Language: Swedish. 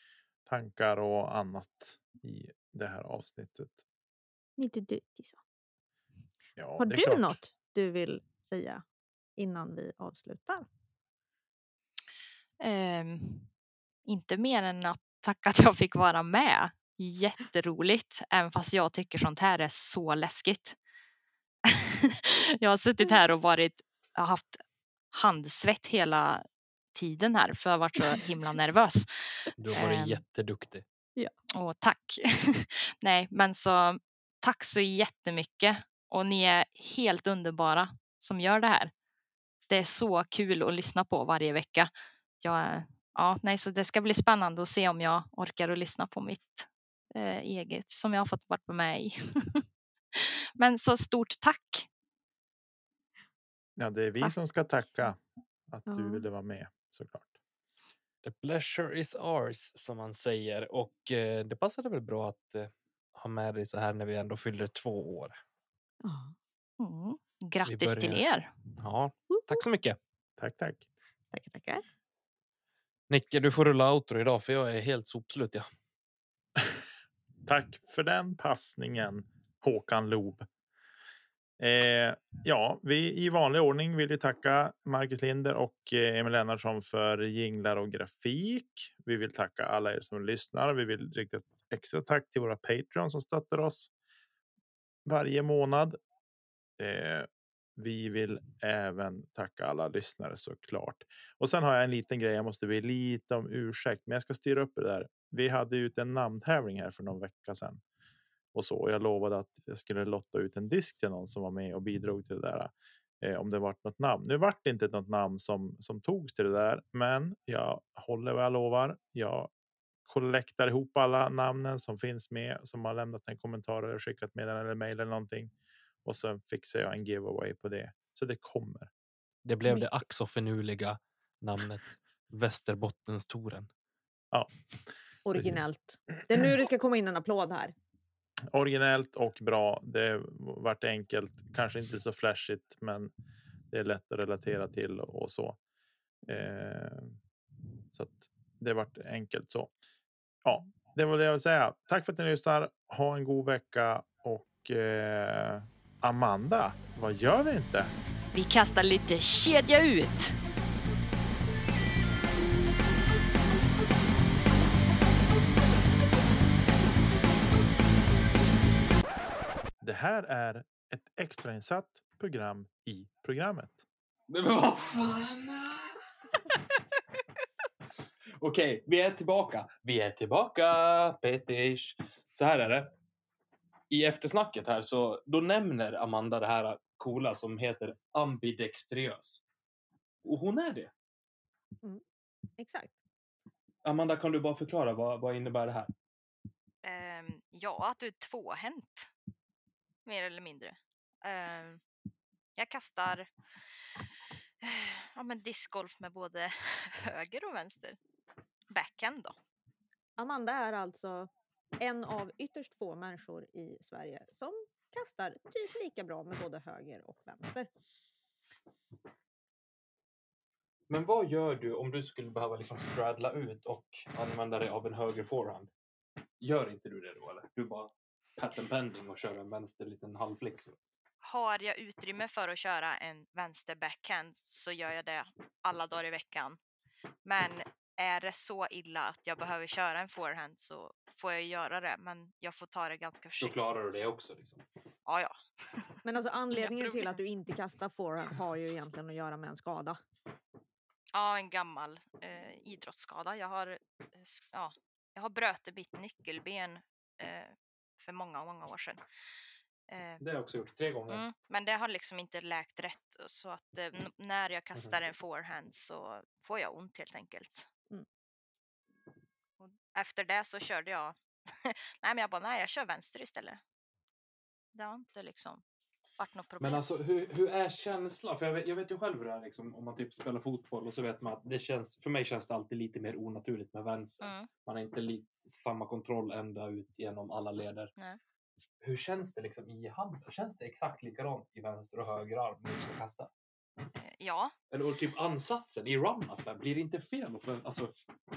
tankar och annat i det här avsnittet. Lite dyrt. så. Ja, Har du klart. något du vill säga innan vi avslutar? Ehm, inte mer än att tacka att jag fick vara med. Jätteroligt, även fast jag tycker sånt här är så läskigt. jag har suttit här och varit, haft handsvett hela tiden här för jag har varit så himla nervös. Du har varit Ehm. jätteduktig. Och tack. Nej, men så tack så jättemycket. Och ni är helt underbara som gör det här. Det är så kul att lyssna på varje vecka. Jag, ja, nej, så det ska bli spännande att se om jag orkar att lyssna på mitt eh, eget som jag har fått vara med i. men så stort tack. Ja, det är vi Tack. som ska tacka att Ja. du ville vara med såklart. The pleasure is ours som man säger och eh, det passade väl bra att eh, ha med dig så här när vi ändå fyller två år. Mm. Grattis till er. Ja, tack så mycket. Tack, tack. Tackar, tackar. Nicke, du får rulla outro idag för jag är helt sopslut. Ja. Tack för den passningen Håkan Loob. Eh, ja, vi i vanlig ordning vill ju tacka Marcus Linder och eh, Emil Lennartsson för jinglar och grafik. Vi vill tacka alla er som lyssnar. Vi vill rikta ett extra tack till våra Patreon som stöttar oss varje månad. Eh, vi vill även tacka alla lyssnare såklart. Och sen har jag en liten grej. Jag måste be lite om ursäkt, men jag ska styra upp det där. Vi hade ut en namntävling här för någon vecka sedan och så. Och jag lovade att jag skulle lotta ut en disk till någon som var med och bidrog till det där. Eh, om det vart något namn. Nu vart det inte något namn som som togs till det där, men jag håller vad jag lovar. Jag kollektar ihop alla namnen som finns med som har lämnat en kommentar eller skickat meddelande eller mejl eller någonting och sen fixar jag en giveaway på det så det kommer. Det blev det ack så finurliga namnet Västerbottenstoren. Originellt. Det är nu det ska komma in en applåd här. Originellt och bra. Det vart enkelt, kanske inte så flashigt, men det är lätt att relatera till och så. Eh, så att det vart enkelt så. Ja, det var det jag vill säga. Tack för att ni lyssnar. Ha en god vecka och eh, Amanda, vad gör vi inte? Vi kastar lite kedja ut! Det här är ett extrainsatt program i programmet. Men vad fan! Okej, vi är tillbaka. Vi är tillbaka, Petish. Så här är det. I eftersnacket här så då nämner Amanda det här coola som heter ambidextriös. Och hon är det. Exakt. Amanda, kan du bara förklara vad, vad innebär det här? Ehm, ja, att du är tvåhänt. Mer eller mindre. Ehm, jag kastar eh, ja, men discgolf med både höger och vänster. Backhand då. Amanda är alltså en av ytterst få människor i Sverige som kastar typ lika bra med både höger och vänster. Men vad gör du om du skulle behöva liksom straddla ut och använda dig av en höger forehand? Gör inte du det då eller? Du bara pattern pending och kör en vänster liten halvflix? Har jag utrymme för att köra en vänster backhand så gör jag det alla dagar i veckan. Men är det så illa att jag behöver köra en forehand så får jag göra det. Men jag får ta det ganska Då försiktigt. klarar du det också liksom. Ja, ja. Men alltså anledningen till att du inte kastar forehand har ju egentligen att göra med en skada. Ja, en gammal eh, idrottsskada. Jag har, eh, ja, jag har brutit mitt nyckelben eh, för många, många år sedan. Eh, Det har jag också gjort tre gånger. mm, men det har liksom inte läkt rätt så att eh, när jag kastar en forehand så får jag ont helt enkelt. Mm. Efter det så körde jag, nej men jag bara nej jag kör vänster istället. Det har inte liksom varit något problem. Men alltså hur, hur är känslan? För jag vet, jag vet ju själv hur det är liksom, om man typ spelar fotboll och så vet man att det känns, för mig känns det alltid lite mer onaturligt med vänster. Mm. Man har inte li, samma kontroll ända ut genom alla leder. Nej. Hur känns det liksom i handen? Känns det exakt likadant i vänster och höger arm när du ska kasta? Eh, Ja, Eller och typ ansatsen i run-upen, blir det inte fel? Alltså,